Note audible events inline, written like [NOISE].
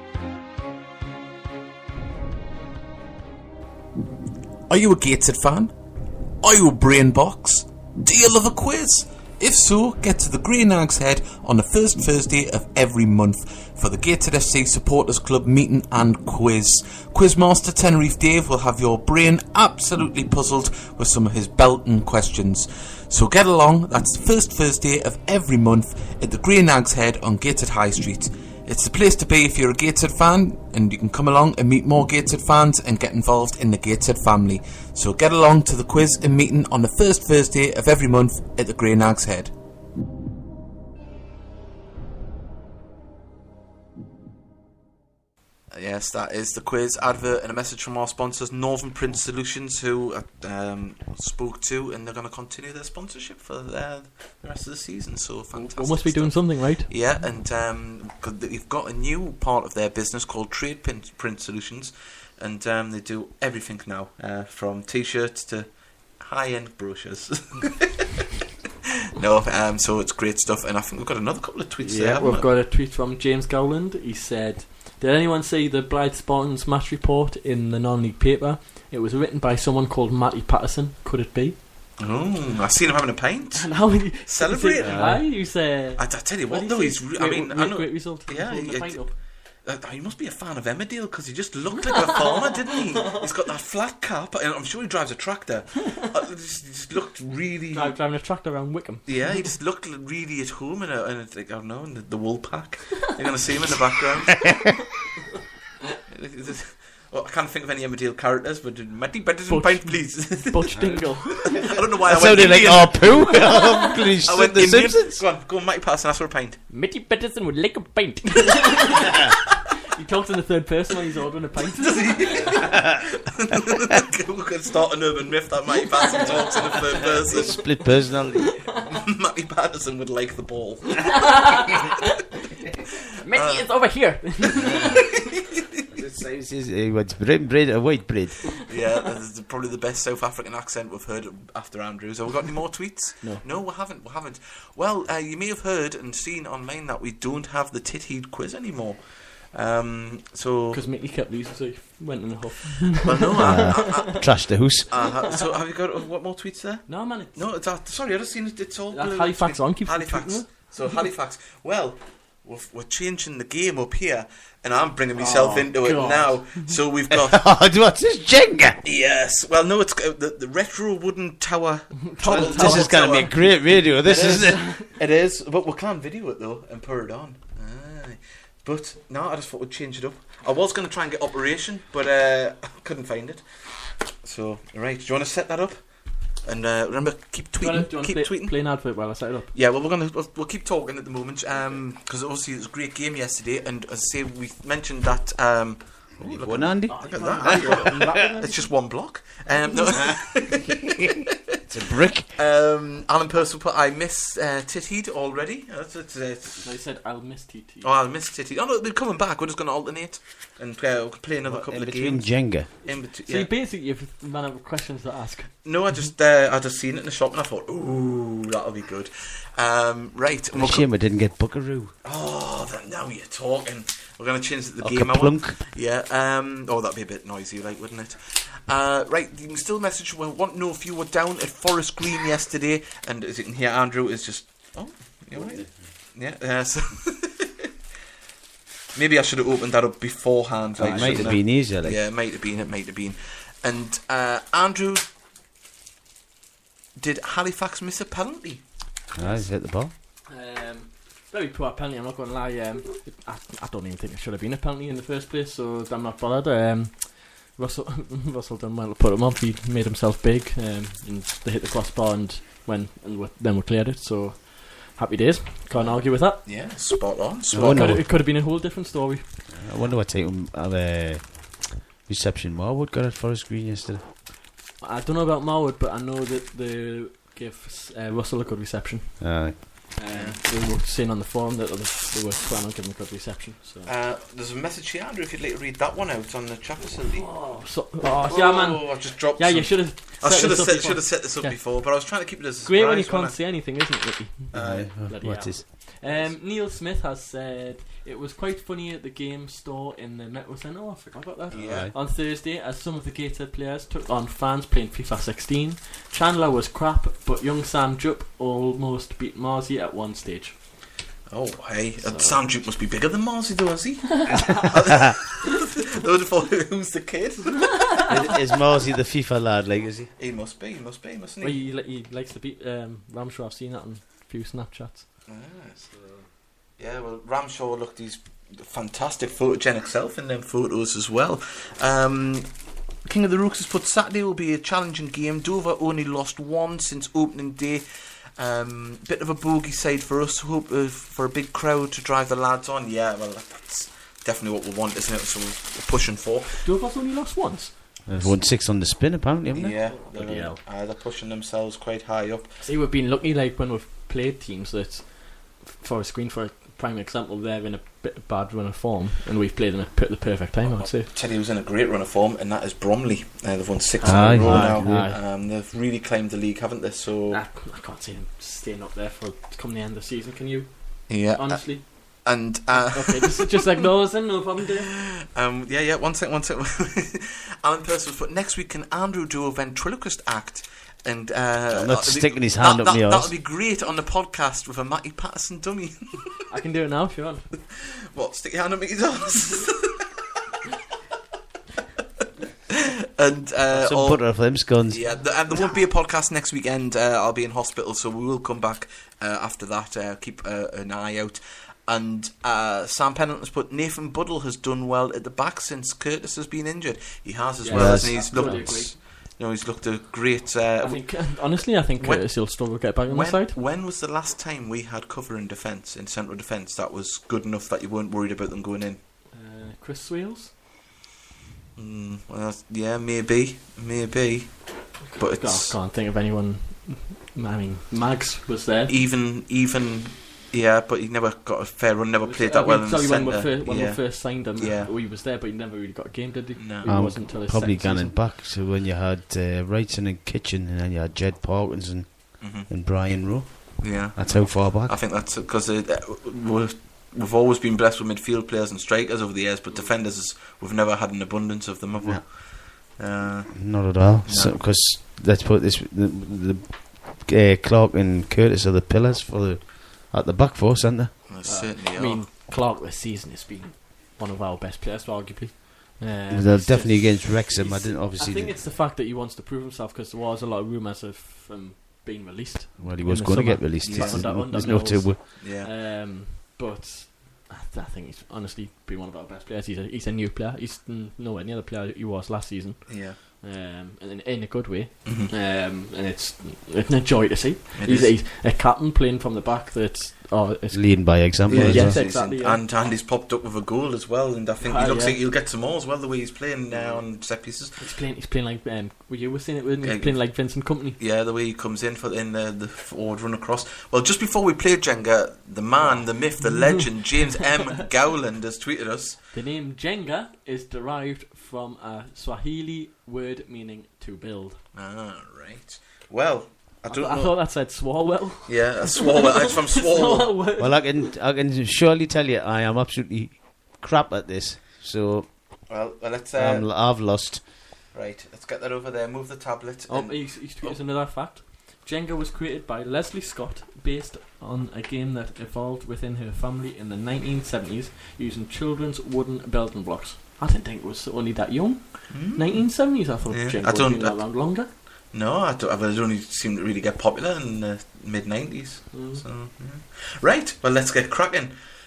Are you a Gated fan? Are you a brain box? Do you love a quiz? If so, get to the Green Ag's Head on the first Thursday of every month for the Gated FC Supporters Club meeting and quiz. Quizmaster Tenerife Dave will have your brain absolutely puzzled with some of his belting questions. So get along, that's the first Thursday of every month at the Green Ag's Head on Gated High Street. It's the place to be if you're a Gated fan, and you can come along and meet more Gated fans and get involved in the Gated family. So get along to the quiz and meeting on the first Thursday of every month at the Grey Nag's Head. Uh, Yes, that is the quiz advert and a message from our sponsors, Northern Print Solutions, who uh, um, spoke to, and they're going to continue their sponsorship for uh, the rest of the season. So fantastic! We must be stuff. doing something right. Yeah, and um, 'cause th- you've got a new part of their business called Trade Print, Print Solutions, and um, they do everything now, uh, from T-shirts to high-end brochures. [LAUGHS] no, um, so it's great stuff, and I think we've got another couple of tweets there. Yeah, haven't we've got a tweet from James Gowland. He said, "Did anyone see the Blyth Spartans match report in the non-league paper? It was written by someone called Matty Patterson. Could it be? [LAUGHS] we? Oh, I've seen him having a pint. And how many Celebrating. Aye, you say? I, I tell you What do what, though, you he's. say? Re- I Great- mean, I great, know. great result. Yeah, [LAUGHS] Holding the it- pint up. Uh, he must be a fan of Emmerdale because he just looked like a farmer, didn't he? He's got that flat cap, and I'm sure he drives a tractor. [LAUGHS] Uh, he just, he just looked really. Drive, driving a tractor [LAUGHS] around Wickham. Yeah, he just looked really at home in, a, in a, like, I don't know, in the, the wool pack. You're going to see him in the background. well, I can't think of any Emmerdale characters, but Matty Patterson Butch. Pint, please. [LAUGHS] Butch Dingle. I don't know why That I went sounded like Indian. [LAUGHS] our poo. [LAUGHS] I I went the Indian. Simpsons. Go on, go on, Matty Patterson, ask for a pint. [LAUGHS] Mitty Peterson would lick a pint. he talks in the third person when he's ordering a pint. we could start an urban myth that Matty Patterson talks in the third person. [LAUGHS] Split personality. Matty Patterson would like the ball. Mitty is over here. He went brown bread or white bread. Yeah, that's probably the best South African accent we've heard after Andrews. Have we got any more tweets? No. No, we haven't. We haven't. Well, uh, you may have heard and seen online that we don't have the tit heat quiz anymore. Um, so, Because Mitty kept losing, so he went in a huff. well, no, I, [LAUGHS] Trash the house. I, ha- so have you got uh, what more tweets there? No, man, it's No, it's that. Sorry, I just seen it. It's all That blue. Halifax on keeps tweeting Halifax. it. So Halifax. Well, we're, we're changing the game up here, and I'm bringing myself Oh, into it God. now. So we've [LAUGHS] got [LAUGHS] What's this Jenga? Yes. Well, no, it's uh, the, the retro wooden [LAUGHS] tower. Toggle This is going to be tower. a great video. This is it. It is, but we can't video it though and put it on. Aye. But no, I just thought we'd change it up. I was going to try and get Operation, but uh, [LAUGHS] I couldn't find it. So right, do you want to set that up? And uh, remember, keep Do you wanna- tweeting, do you wanna keep play, tweeting. play an advert while I set it up? Yeah, well, we're gonna we'll, we'll keep talking at the moment because obviously it was a great game yesterday, and as I say, we mentioned that. Um, oh, look One Andy. at- look at [LAUGHS] that! it's just one block. Um, no, It's a brick. um, Alan Purcell put, "I miss uh, Titid already." That's, that's, that's, They said, I'll miss TT. oh, I miss Titid. Oh no, they're coming back. We're just gonna alternate and uh, we'll play another couple In of between games. Jenga. In between, So you basically, you've run out of questions to ask. No, Mm-hmm. I just uh, I just seen it in the shop and I thought, "Ooh, that'll be good." Um, right. and What a we'll co- shame I didn't get Buckaroo. oh, that, now you're talking. We're gonna change the Or game. I want. Kaplunk. Yeah. Um. Oh, that'd be a bit noisy, like, wouldn't it? Uh. Right. You can still message. We want to know if you were down at Forest Green yesterday, and as you can hear, Andrew is just. Oh. Yeah. Right. Yeah. Uh, so [LAUGHS] Maybe I should have opened that up beforehand. Like, It might shouldn't have I? been easier. Like. Yeah, it might have been. It might have been. And uh, Andrew, did Halifax miss a penalty? Ah, he's hit the ball. Um, very poor penalty, I'm not going to lie. Um, I, I don't even think it should have been a penalty in the first place, so I'm not bothered. Um, Russell, [LAUGHS] Russell done well to put him off. He made himself big, um, and they hit the crossbar and when and we- then we cleared it. So happy days. Can't argue with that. Yeah, spot on. Oh, I Spot wonder, Could, what, it could have been a whole different story. I wonder what type of uh, reception Marwood got at Forest Green yesterday. I don't know about Marwood, but I know that they gave uh, Russell a good reception. Aye. Um, they were saying on the forum that they they were planning on giving him a good reception. So. Uh, there's a message here, Andrew. If you'd like to read that one out on the chat facility. Oh, so, oh, yeah, man. Oh, I've just dropped. Yeah, you some- should have. I set should have this up set, before. should have set this up Yeah. before, but I was trying to keep it as a Great when you surprise, can't say anything, isn't it, Ricky? wasn't Uh, bloody what hell. is? Um, Neil Smith has said it was quite funny at the game store in the Metro Centre. Oh, I forgot about I? that. yeah. Aye. On Thursday, as some of the Gator players took on fans playing FIFA 16, Chandler was crap, but young Sam Jupp almost beat Marzi at one stage. Oh, hey. So- Sam Duke must be bigger than Marzi, though, is he? [LAUGHS] I would have thought, [LAUGHS] who's the kid? [LAUGHS] is Marzi the FIFA lad? Like, is he? He must be. He must be, mustn't Well, he? he, he likes to beat um, Ramshaw. I've seen that on a few Snapchats. Ah, so- yeah, well, Ramshaw looked his fantastic photogenic self in them photos as well. Um, King of the Rooks has put Saturday will be a challenging game. Dover only lost one since opening day. Um, bit of a bogey side for us. Hope uh, for a big crowd to drive the lads on. Yeah, well, that's definitely what we want, isn't it? So we're pushing for. Dover's only lost once. They've won six on the spin, apparently, haven't they? Yeah, Bloody they're, hell. uh, they're pushing themselves quite high up. See, we've been lucky, like when we've played teams that, for a screen for a prime example, they're in a bit of bad run of form, and we've played them at p- the perfect time. I would say. Teddy was in a great run of form, and that is Bromley. Uh, they've won six Aye, in a row aye, now. aye. Um, they've really climbed the league, haven't they? So I, I can't see them staying up there for come the end of the season. Can you yeah, uh, honestly? and uh, Okay, just just ignore us then. No problem, dear. Um, yeah, [LAUGHS] yeah, one sec, one sec. Alan Purcell's put next week can Andrew do a ventriloquist act? And uh, I'm not that'd be- sticking his hand that, up that, my arse. That would be great on the podcast with a Matty Patterson dummy. [LAUGHS] I can do it now if you want. Uh, What, stick your hand up his arse? [LAUGHS] and uh, Some or- butter off them scones. yeah, th- and there won't be a podcast next weekend. Uh, I'll be in hospital, so we will come back uh, after that. Uh, keep uh, an eye out. And uh, Sam Pennant has put Nathan Buddle has done well at the back since Curtis has been injured. He has as Yeah, well, that's- and he's Totally looked. agree. You know, he's looked a great. Uh, I think, honestly, I think When- Curtis will struggle to get back on the when, side. when was the last time we had cover in defence in central defence that was good enough that you weren't worried about them going in? Uh, Chris Swales? Mm, well, that's- yeah, maybe, maybe, but God, it's I can't think of anyone. I mean, Mags was there. even even yeah, but he never got a fair run, never played I that well mean, in the sorry, when, we centre. first, when we yeah. first signed him, Yeah. he was there, but he never really got a game, did he? No. He Um, wasn't until his Probably second going season. back to when you had uh, Wrightson and Kitchen, and then you had Jed Parkinson Mhm. and Brian Rowe. Mm-hmm. Yeah, That's how far back. I think that's because uh, we've we've always been blessed with midfield players and strikers over the years, but defenders is- we've never had an abundance of them. Have we? No. Uh, Not at all. No. Because let's put this: the, the uh, Clark and Curtis are the pillars for the at the back four centre. they Uh, certainly I are. mean, Clark this season has been one of our best players, arguably. Um, They're it's definitely just- against Wrexham. I he's- didn't I obviously. think didn't- it's the fact that he wants to prove himself because there was a lot of rumours of him being released. well, he was in the going to summer, get released. yeah. There's Under- no- under there's no Mills. two. yeah, Um, but I, th- I think he's honestly been one of our best players. He's a, he's a new player. He's mm, nowhere near the player he was last season, yeah. um, and in, in a good way. Mhm. Um, and it's, it's a joy to see. It He's, is. he's a captain playing from the back. That's oh, it's He's leading by example. Yeah, as yes, well. he's- exactly, he's- yeah. And, and he's popped up with a goal as well, and I think Ah, he looks yeah. Mm. like he'll get some more as well, the way he's playing now on set pieces. He's playing. He's playing like. Um, were you were saying it? Wasn't he? Yeah. He's playing like Vincent Company. Yeah, the way he comes in for in the, the forward run across. Well, just before we played Jenga, the man, the myth, the legend, [LAUGHS] James M. Gowland has tweeted us. The name Jenga is derived from a Swahili word meaning to build. Ah, right. Well, I I, don't thought- I know. thought that said Swalwell. [LAUGHS] yeah, Swalwell. It's from Swalwell. Swalwell. Well, I can I can surely tell you I am absolutely crap at this. So Well, well, let's uh, um, I've lost. right. Let's get that over there. Move the tablet. Oh, and- he's, he's tweeted another fact. Jenga was created by Leslie Scott based on a game that evolved within her family in the 1970s using children's wooden building blocks. I didn't think it was only that young. Hmm? 1970s, I thought Yeah, I Jenga don't- was been I- around longer. No, I don't. I've only seemed to really get popular in the mid nineties. Mm. So, yeah. right. Well, let's get cracking.